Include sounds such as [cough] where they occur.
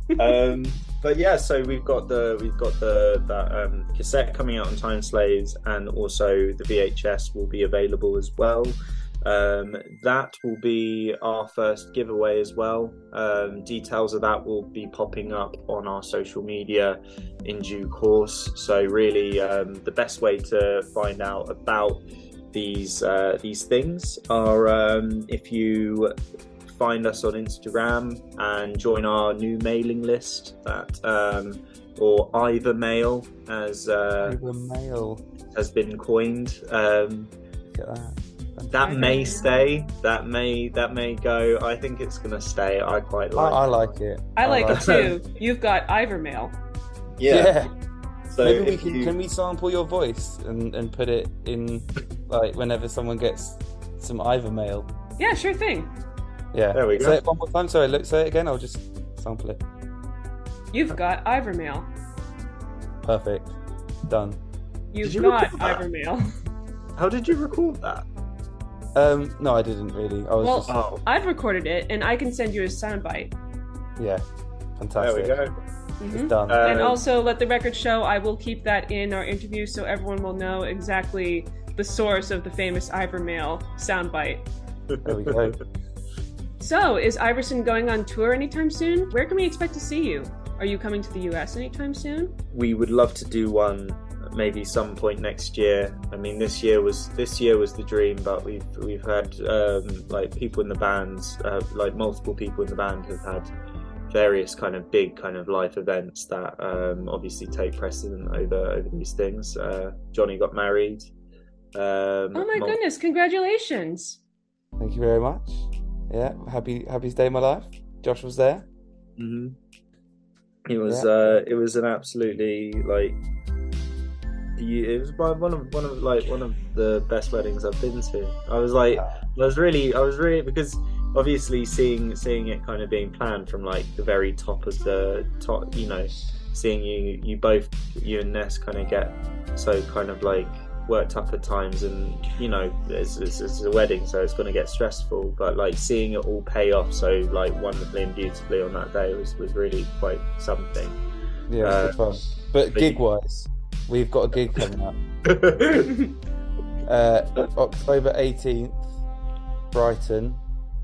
um, but yeah, so we've got the we've got the that um, cassette coming out on Time Slaves, and also the VHS will be available as well. Um, that will be our first giveaway as well. Um, details of that will be popping up on our social media in due course. So really, um, the best way to find out about these uh, these things are um, if you find us on Instagram and join our new mailing list that um, or Ivor Mail as uh, Over mail. has been coined. Um, Look at that. that may stay. That may that may go. I think it's gonna stay. I quite like. I like it. I like it it. too. You've got Ivermail. Yeah. So Maybe we can. you- Can we sample your voice and, and put it in, like, whenever someone gets some Ivor mail? Yeah, sure thing. Yeah. There we go. Say it one more time. Sorry, look. Say it again. I'll just sample it. You've got Ivermail. Perfect. Done. You've you got record that? Ivermail. How did you record that? Um, no, I didn't really. I was Well- just Oh, I've recorded it, and I can send you a soundbite. yeah, fantastic. there we go. Mhm. It's done. Uh, and Um, also, let the record show I will keep that in our interview so everyone will know exactly the source of the famous Ivermail soundbite. there we go. [laughs] So, is Iversen going on tour anytime soon? Where can we expect to see you? Are you coming to the US anytime soon? we would love to do one maybe some point next year. I mean, this year was this year was the dream, but we've we've had um, like people in the bands, uh, like multiple people in the band have had various kind of big kind of life events that um, obviously take precedent over over these things. Uh, Jonny got married. Um, Oh my mul- goodness, congratulations! Thank you very much. Yeah, happy happiest day of my life. Josh was there. hmm It was Yeah. uh, it was an absolutely like it was one one of one of like one of the best weddings I've been to. I was like I was really I was really because obviously seeing seeing it kind of being planned from like the very top of the top you know seeing you you both you and Ness kind of get so kind of like worked up at times and you know it's, it's, it's a wedding so it's going to get stressful but like seeing it all pay off so like wonderfully and beautifully on that day was, was really quite something Yeah, Uh, fun. But but- gig wise, we've got a gig coming up. [laughs] Uh, October eighteenth, Brighton.